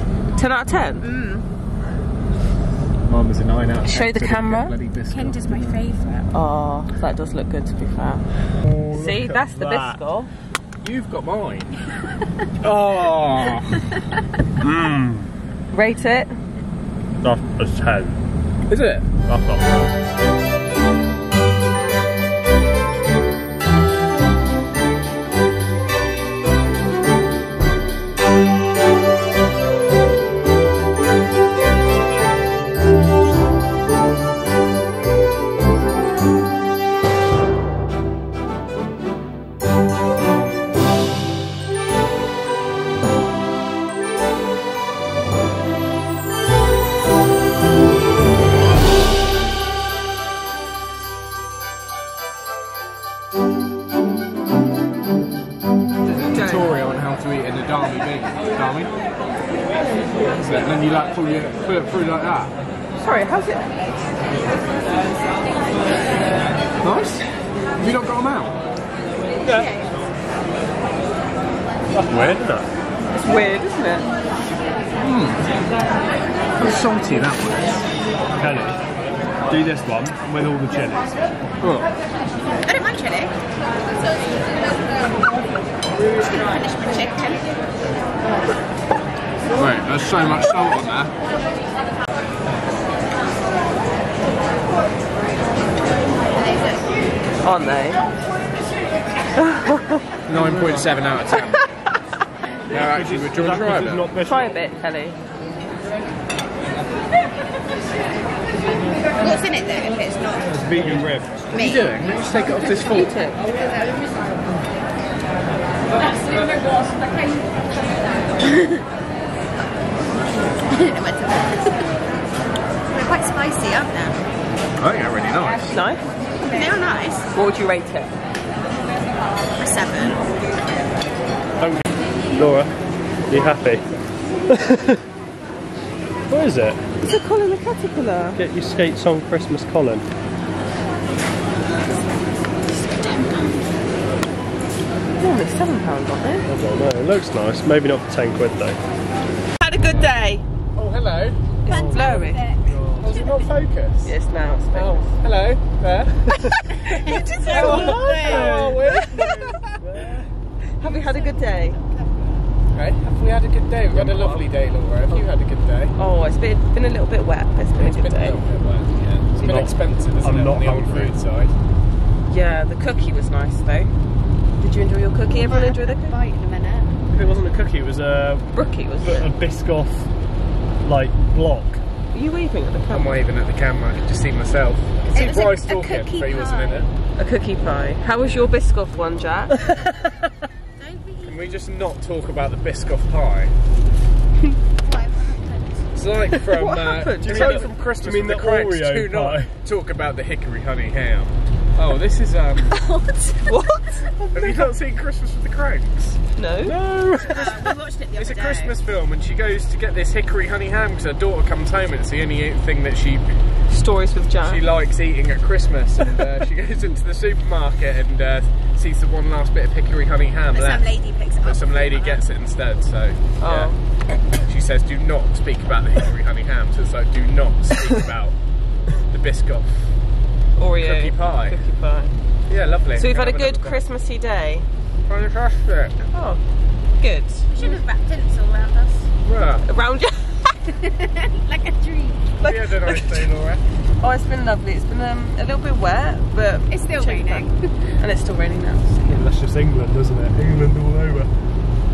10 out of 10? Mine was a nine out of Show the camera. Bloody Biscoff. Kinder's my favourite. Oh, that does look good to be fair. Oh, See, that's the that. Biscoff. You've got mine. oh. Mm. Rate it. That's a 10. Is it? That's not bad. Like pull, your, pull it through like that. Sorry, how's it? Nice. Have you not got them out? That's weird, isn't it? It's weird, isn't it? Hmm. How salty that was. Kelly, do this one with all the chilies. Oh. I don't mind chili. Just gonna finish my chicken. Wait, there's so much salt on there. Aren't they? 9.7 out of 10. no, actually, would you want to try a bit? Try a bit, Kelly. What's in it though if it's not It's vegan rib. meat? doing? Let me just take it off this fork. I don't know where to put They're quite spicy, aren't they? Oh, I think they're really nice. Nice. They're nice. What would you rate it? A seven. Laura, are you happy? what is it? It's a Colin the Caterpillar. Get your skates on Christmas Colin. Normally seven pounds, aren't they? I don't know. It looks nice. Maybe not for 10 quid though. Had a good day. Oh, hello. It's blurry. Does oh, it not focus? Yes, now it's Oh, hello. There. You just How oh, are we? Have you had a good day? Hey, have we had a good day? We've had a lovely day, Laura. Have you had a good day? Oh, it's been, been a little bit wet, it's been It's a good been a day. little bit wet, yeah. It's been Not- expensive, isn't I'm it, not on the old food side? Yeah, the cookie was nice though. Did you enjoy your cookie? Everyone enjoy the cookie? Bite in a minute. If it wasn't a cookie, it was a, Brookie, wasn't a it? Biscoff like block. Are you waving at the I'm camera? waving at the camera. I can just see myself. I can see It was a- Bryce a talking, cookie but he wasn't in pie. it. A cookie pie. How was your Biscoff one, Jack? Can we just not talk about the Biscoff pie? It's like from What uh, happened? It's Do you like mean from Christmas do you mean with the, the Oreo Do not talk about the hickory honey ham. Oh, this is um. what? have you not seen Christmas with the Cranks? No. No! Uh, we watched it the It's a day. Christmas film, and she goes to get this hickory honey ham because her daughter comes home, and it's the only thing that she Stories with Jack. she likes eating at Christmas. And uh, she goes into the supermarket and uh, sees the one last bit of hickory honey ham But left. some lady picks it up. but some lady gets it instead. So Oh. yeah. she says, "Do not speak about the hickory honey ham." So it's like, "Do not speak about the Biscoff." Oreo. Cookie pie. Cookie pie. Yeah, lovely. So we've had a good another Christmassy day. Fantastic. Oh, good. We should have wrapped tents all around us. Yeah. Around you. like a dream. We had a nice day, Laura. Oh, it's been lovely. It's been um, a little bit wet, but It's still raining. that. and it's still raining now. Yeah, that's just England, isn't it? England all over.